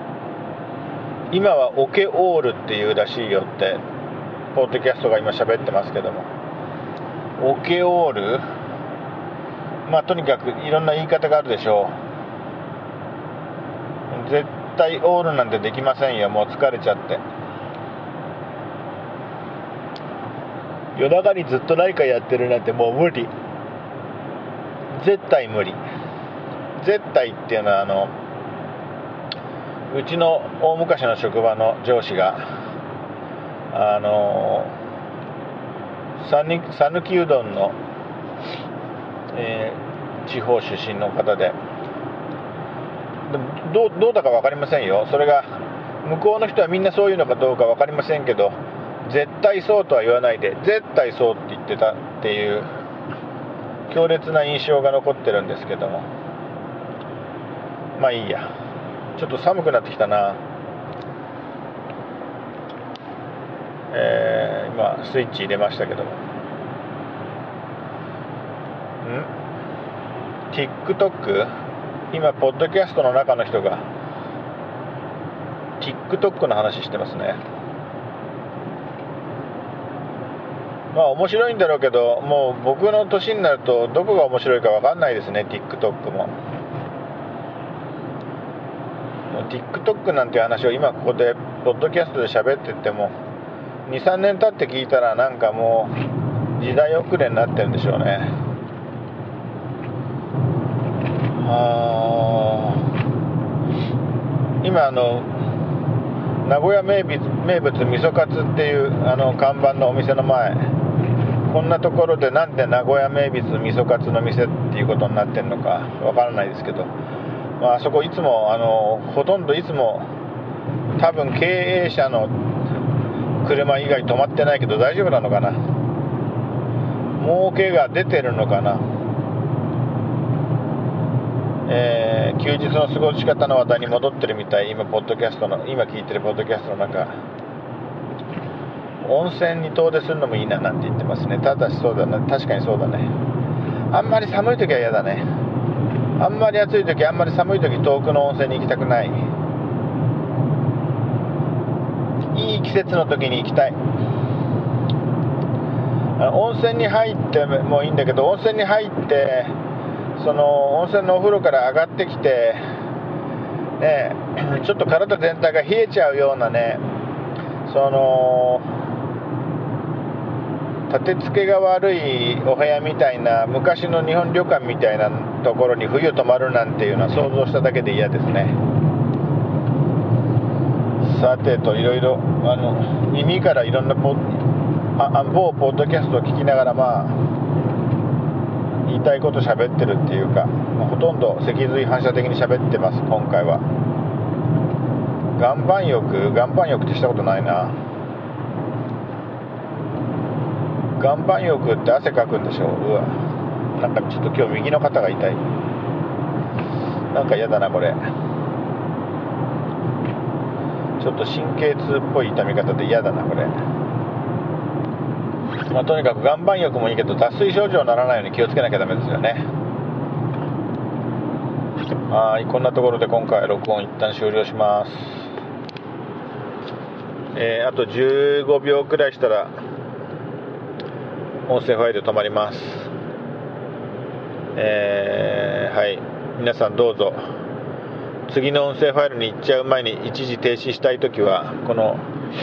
今はオケオールっていうらしいよってポッドキャストが今喋ってますけども。オケオールまあとにかくいろんな言い方があるでしょう。絶対オールなんてできませんよ。もう疲れちゃって。夜中にずっと何かやってるなんてもう無理。絶対無理。絶対っていうのはあのうちの大昔の職場の上司があの讃岐うどんの、えー、地方出身の方でどどうだか分かりませんよ。それが向こうの人はみんなそういうのかどうか分かりませんけど絶対そうとは言わないで絶対そうって言ってたっていう強烈な印象が残ってるんですけども。まあいいや。ちょっと寒くなってきたな。えー、今スイッチ入れましたけども。ん？TikTok 今ポッドキャストの中の人が TikTok の話してますね。まあ面白いんだろうけどもう僕の年になるとどこが面白いか分かんないですね TikTok も。TikTok なんていう話を今ここでポッドキャストで喋ってても23年経って聞いたらなんかもう時代遅れになってるんでしょうね。あ今あの名古屋名物名物味噌カツっていうあの看板のお店の前。こんなところでなんで名古屋名物味噌カツの店っていうことになってるのかわからないですけど。まあそこいつもあのほとんどいつも多分経営者の車以外止まってないけど大丈夫なのかな？儲けが出てるのかな？えー、休日の過ごし方の話題に戻ってるみたい。今ポッドキャストの今聞いてるポッドキャストの中。温泉に遠出するのもいいななんて言ってますね。ただしそうだね確かにそうだね。あんまり寒い時は嫌だね。あんまり暑い時あんまり寒い時遠くの温泉に行きたくない。いい季節の時に行きたい。温泉に入ってもいいんだけど温泉に入ってその温泉のお風呂から上がってきてねちょっと体全体が冷えちゃうようなねその立て付けが悪いお部屋みたいな昔の日本旅館みたいなところに冬泊まるなんていうのは想像しただけで嫌ですね。さてといろいろあの耳からいろんなポあ某ポッドキャストを聞きながらまあ言いたいこと喋ってるっていうか、まあ、ほとんど脊髄反射的に喋ってます今回は。岩盤浴岩盤浴ってしたことないな。岩盤浴って汗かくんでしょ？うわ。なんかちょっと今日右の肩が痛い。なんか嫌だなこれ。ちょっと神経痛っぽい痛み方で嫌だなこれ。まあ、とにかく岩盤浴もいいけど脱水症状にならないように気をつけなきゃダメですよね。はいこんなところで今回録音一旦終了します。えー、あと15秒くらいしたら音声ファイル止まります。えー、はい。皆さんどうぞ。次の音声ファイルに行っちゃう前に一時停止したい時はこの